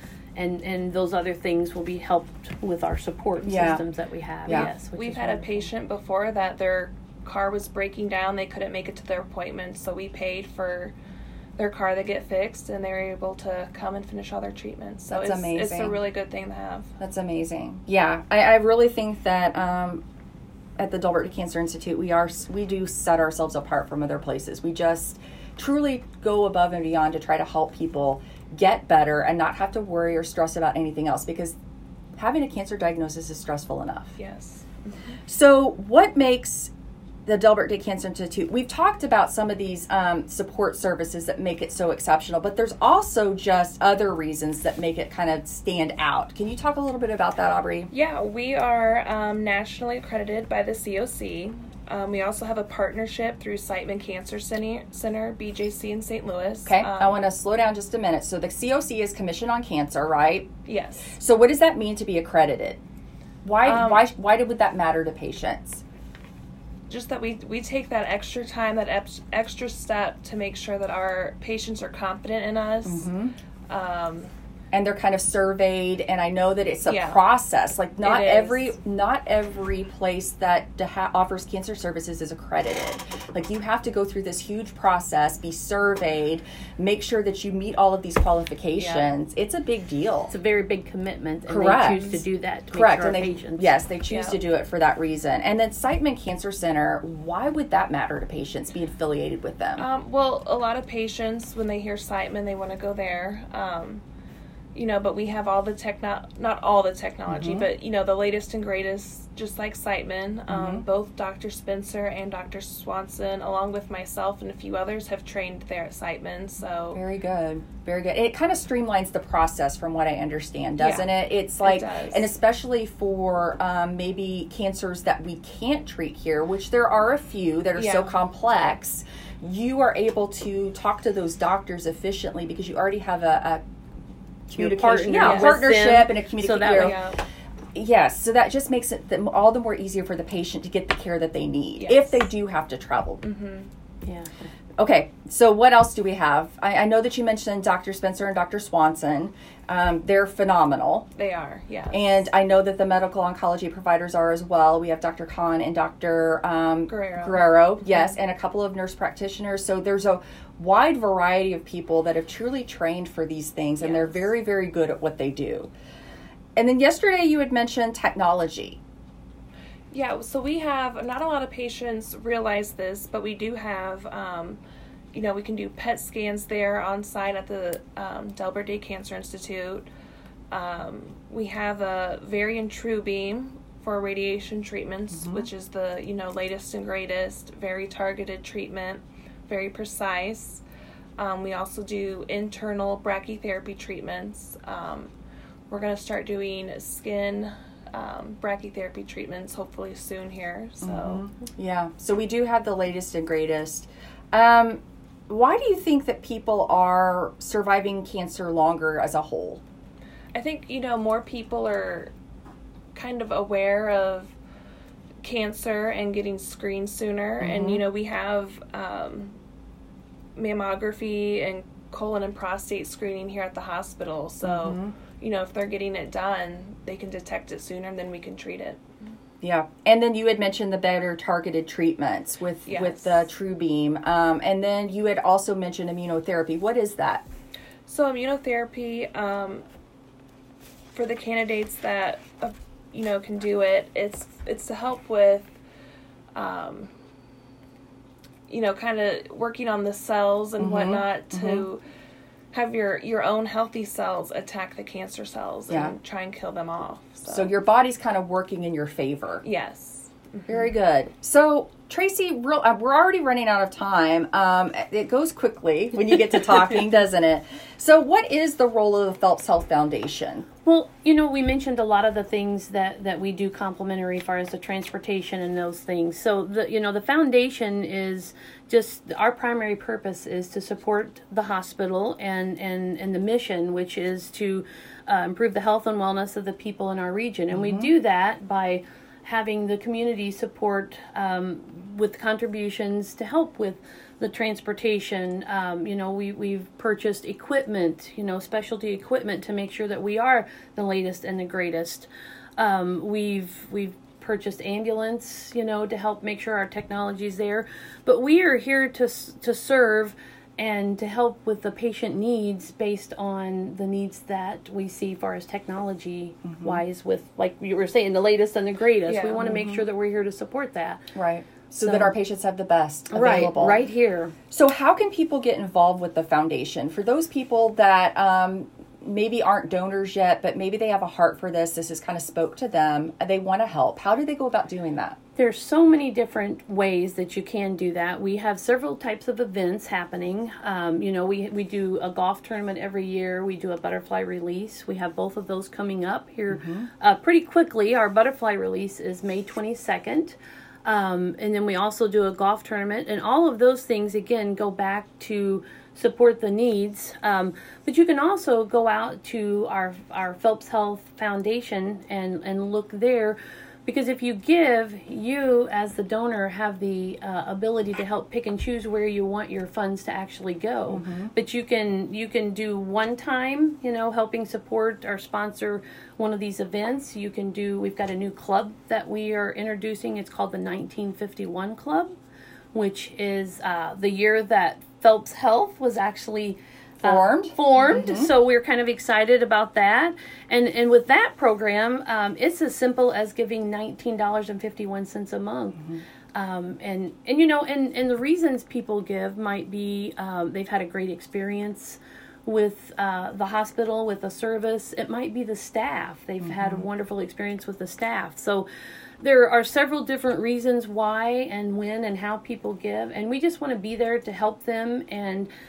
and and those other things will be helped with our support Yeah. systems that we have Yeah. yes We've is had a patient before that their car was breaking down. They couldn't make it to their appointment, so we paid for their car to get fixed, and they were able to come and finish all their treatments. So That's it's, it's a really good thing to have. That's amazing. Yeah, I, I really think that um, at the Delbert Cancer Institute, we are we do set ourselves apart from other places. We just truly go above and beyond to try to help people get better and not have to worry or stress about anything else because having a cancer diagnosis is stressful enough. Yes. So, what makes the Delbert Day Cancer Institute? We've talked about some of these um, support services that make it so exceptional, but there's also just other reasons that make it kind of stand out. Can you talk a little bit about that, Aubrey? Yeah, we are um, nationally accredited by the COC. Um, we also have a partnership through Siteman Cancer Center, Center BJC in St. Louis. Okay, Um, I want to slow down just a minute. So, the COC is Commission on Cancer, right? Yes. So, what does that mean to be accredited? Why, Um, why, why did, would that matter to patients? Just that we we take that extra time, that ex- extra step to make sure that our patients are confident in us. Mm-hmm. And they're kind of surveyed and i know that it's a Yeah. process. Like not every not every place that de- ha- offers cancer services is accredited. Like you have to go through this huge process be surveyed make sure that you meet all of these qualifications. It's a big deal. It's a very big commitment and Correct. they choose to do that to correct. and they patients yes they choose Yeah. to do it for that reason. And then siteman cancer center why would that matter to patients being affiliated with them? Um, well, a lot of patients when they hear Siteman, they want to go there. Um, you know, but we have all the techno not all the technology, Mm-hmm. but you know, the latest and greatest, just like Siteman. Um, Mm-hmm. both Dr. Spencer and Dr. Swanson, along with myself and a few others, have trained there at Siteman. So Very good. Very good. It kind of streamlines the process from what I understand, doesn't Yeah, it? It's like, does. and especially for um, maybe cancers that we can't treat here, which there are a few that are so complex, you are able to talk to those doctors efficiently because you already have a, a communication, partner yeah, partnership them, and a so communication. that yeah, Yes, so that just makes it the, all the more easier for the patient to get the care that they need Yes. if they do have to travel. Mm-hmm. Yeah. Okay, so what else do we have? I, I know that you mentioned Dr. Spencer and Dr. Swanson. Um, they're phenomenal. they are. Yeah. And I know that the medical oncology providers are as well. We have Dr. Khan and Dr. Um, Guerrero. yes, and a couple of nurse practitioners. So there's a wide variety of people that have truly trained for these things, and they're very, very good at what they do. And then yesterday you had mentioned technology. Yeah, so we have not a lot of patients realize this, but we do have, um, you know, we can do PET scans there on site at the um, Delbert Day Cancer Institute. Um, we have a Varian True Beam for radiation treatments, which is the you know latest and greatest, very targeted treatment, very precise. Um, we also do internal brachytherapy treatments. Um, we're going to start doing skin um, brachytherapy treatments hopefully soon here. So, Yeah, so we do have the latest and greatest. Um, why do you think that people are surviving cancer longer as a whole? I think, you know, more people are kind of aware of cancer and getting screened sooner. And, you know, we have um, mammography and colon and prostate screening here at the hospital. So, you know, if they're getting it done, they can detect it sooner and then we can treat it. Yeah, and then you had mentioned the better targeted treatments with with the True Beam, um, and then you had also mentioned immunotherapy. What is that? So immunotherapy, um, for the candidates that uh, you know can do it, it's it's to help with, um, you know, kind of working on the cells and whatnot to have your your own healthy cells attack the cancer cells Yeah. and try and kill them off. So, So your body's kind of working in your favor. yes, Very good. So Tracy, real, uh, we're already running out of time. Um, it goes quickly when you get to talking, doesn't it? So, what is the role of the Phelps Health Foundation? Well, you know, we mentioned a lot of the things that that we do complimentary as far as the transportation and those things. So the you know the foundation is just our primary purpose is to support the hospital and and and the mission, which is to uh, improve the health and wellness of the people in our region, and we do that by having the community support um, with contributions to help with the transportation. Um, you know, we, we've purchased equipment, you know, specialty equipment to make sure that we are the latest and the greatest. Um, we've, we've purchased ambulance, you know, to help make sure our technology is there. But we are here to, to serve and to help with the patient needs based on the needs that we see far as technology wise with like you were saying the latest and the greatest we want to make sure that we're here to support that Right. So, So- that our patients have the best right available. right here So, how can people get involved with the foundation? For those people that um, maybe aren't donors yet, but maybe they have a heart for this, this has kind of spoke to them, they want to help. How do they go about doing that? There's so many different ways that you can do that. We have several types of events happening. Um, you know, we we do a golf tournament every year. We do a butterfly release. We have both of those coming up here uh, pretty quickly. Our butterfly release is May 22nd. Um, and then we also do a golf tournament, and all of those things again go back to support the needs. Um, but you can also go out to our our Phelps Health Foundation and and look there, because if you give, you as the donor have the uh, ability to help pick and choose where you want your funds to actually go. But you can you can do one time, you know, helping support or sponsor one of these events. You can do. We've got a new club that we are introducing. It's called the 1951 Club, which is uh, the year that Phelps Health was actually uh, Formed. formed. So we're kind of excited about that. And and with that program, um, it's as simple as giving nineteen dollars and fifty one cents a month. Um, and and you know and and the reasons people give might be um, they've had a great experience with uh, the hospital, with the service. It might be the staff. They've mm-hmm. had a wonderful experience with the staff. So there are several different reasons why and when and how people give, and we just want to be there to help them and